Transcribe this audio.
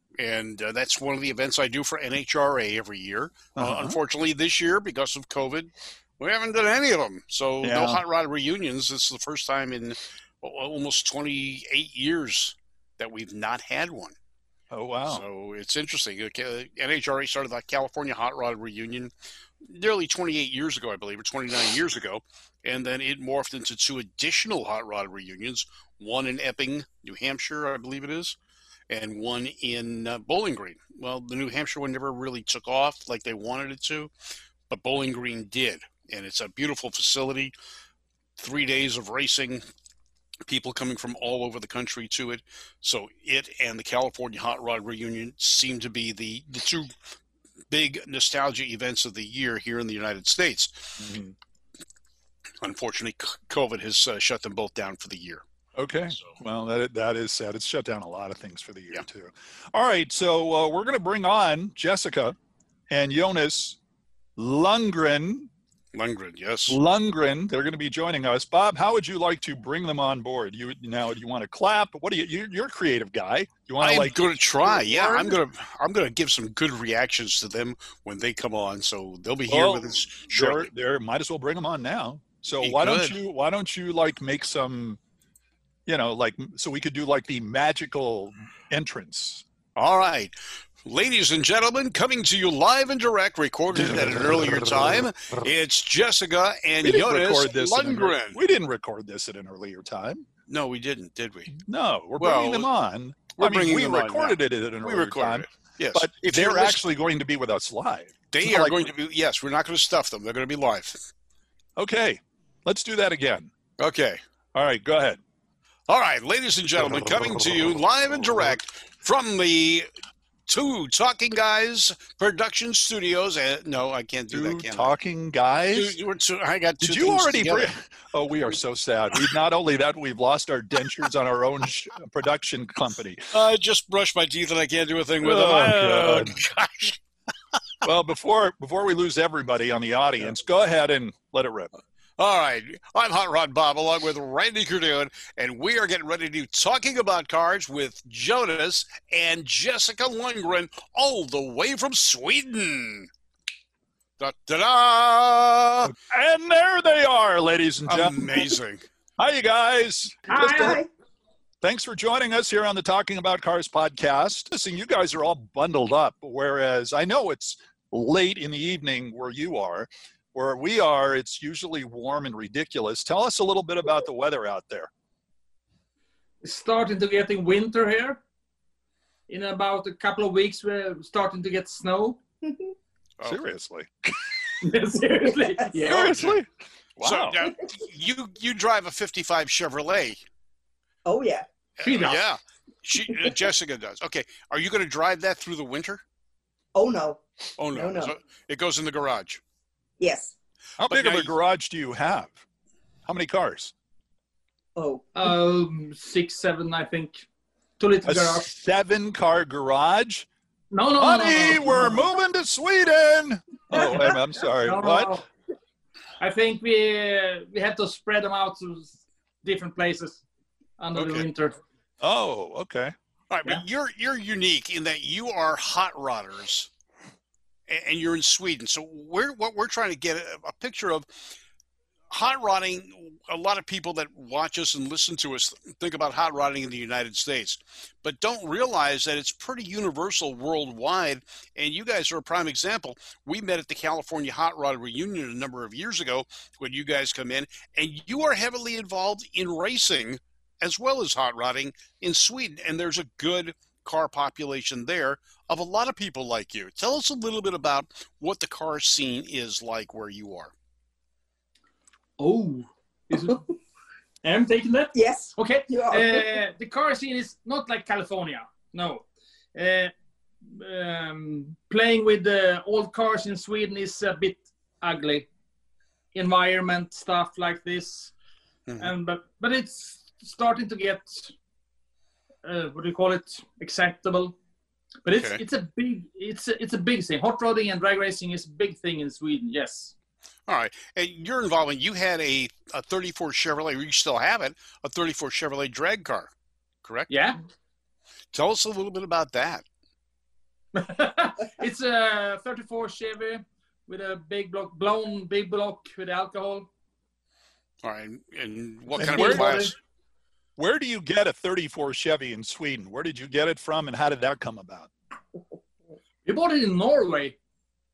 And uh, that's one of the events I do for NHRA every year. uh Uh-huh. unfortunately, this year, because of COVID, we haven't done any of them. So, no Yeah. hot rod reunions. This is the first time in al- almost 28 years that we've not had one. oh wow. So it's interesting. Okay, NHRA started the California Hot Rod Reunion nearly 28 years ago, I believe, or 29 years ago, and then it morphed into two additional hot rod reunions: one in Epping, New Hampshire, I believe it is, and one in uh, Bowling Green. Well, the New Hampshire one never really took off like they wanted it to, but Bowling Green did, and it's a beautiful facility. Three days of racing, people coming from all over the country to it. So it and the California Hot Rod Reunion seem to be the, the two big nostalgia events of the year here in the United States. Mhm. Unfortunately, c- COVID has uh, shut them both down for the year. Okay. So Well, that that is sad. It's shut down a lot of things for the year Yeah. too. All right, so uh, we're going to bring on Jessica and Jonas Lundgren. Lundgren, yes. Lundgren, they're going to be joining us. Bob, how would you like to bring them on board? You now, do you want to clap? What do you? you you're a creative guy. You want I'm to like? gonna try. Yeah, I'm learn? gonna I'm gonna give some good reactions to them when they come on. So they'll be here Well, with us Sure. shortly. There, might as well bring them on now. So Be why good. don't you? Why don't you like make some? You know, like so we could do like the magical entrance. All right. Ladies and gentlemen, coming to you live and direct, recorded at an earlier time, it's Jessica and We didn't Jonas record this. at an ear- Lundgren. we didn't record this at an earlier time. No, we didn't, did we? No, we're Well, bringing them on. we're I mean, bringing we them on now. recorded it at an We earlier recorded time, it. Yes. but if they're you're listening- actually going to be with us live. they it's not are like- going to be, yes, we're not going to stuff them. They're going to be live. Okay, let's do that again. Okay. All right, go ahead. All right, ladies and gentlemen, coming to you live and direct from the Two Talking Guys production studios. And, no, I can't do Two that, can talking I? guys. Two- we're two- I got two Did you things already? together. Bring, oh, we are so sad. We've not only that, we've lost our dentures on our own sh- production company. I just brushed my teeth and I can't do a thing with Oh, them. Oh, God. gosh. Well, before before we lose everybody on the audience, go ahead and let it rip. All right, I'm Hot Rod Bob along with Randy Cardoon, and we are getting ready to do talking about cars with Jonas and Jessica Lundgren, all the way from Sweden. Da da da! And there they are, ladies and gentlemen. Amazing. Hi, you guys. Just a- Hi. Thanks for joining us here on the Talking About Cars podcast. Listen, you guys are all bundled up, whereas I know it's late in the evening where you are. Where we are, it's usually warm and ridiculous. Tell us a little bit about the weather out there. It's starting to getting winter here. In about a couple of weeks, we're starting to get snow. Oh. Seriously. Seriously. Yeah. Seriously? Wow. So, uh, you you drive a '55 Chevrolet. Uh, Oh yeah. She does. Yeah, she uh, Jessica does. Okay, are you going to drive that through the winter? Oh no. Oh no, No, no. So it goes in the garage. Yes. How but big of now a you- garage do you have? How many cars? Oh. Um, six, seven, I think. Two little A girls. seven car garage? No, no, no, no, Honey, no, we're no. moving to Sweden. Oh, wait, I'm sorry. No, no, What? no. I think we we have to spread them out to s- different places under the Okay. winter. Oh, okay. All right, but you're you're unique in that you are hot rodders, a- and you're in Sweden. So we're what we're trying to get a, a picture of hot rodding. A lot of people that watch us and listen to us think about hot rodding in the United States, but don't realize that it's pretty universal worldwide. And you guys are a prime example. We met at the California Hot Rod Reunion a number of years ago when you guys come in, and you are heavily involved in racing as well as hot rodding in Sweden, and there's a good car population there of a lot of people like you. Tell us a little bit about what the car scene is like where you are. Oh, is it? I'm taking that. Yes. Okay. You are. Uh, the car scene is not like California. No. Uh, um, playing with the old cars in Sweden is a bit ugly. Environment stuff like this, Mhm. and but but it's starting to get uh, what do you call it acceptable But it's Okay. it's a big it's a, it's a big thing. Hot rodding and drag racing is a big thing in Sweden. Yes. All right. And your involvement, you had a, a 34 Chevrolet, or you still have it, a 34 Chevrolet drag car, correct? Yeah. Tell us a little bit about that. it's a 34 Chevy with a big block blown big block with alcohol. All right. And what And kind where- of class? Where do you get a 34 Chevy in Sweden? Where did you get it from and how did that come about? We bought it in Norway.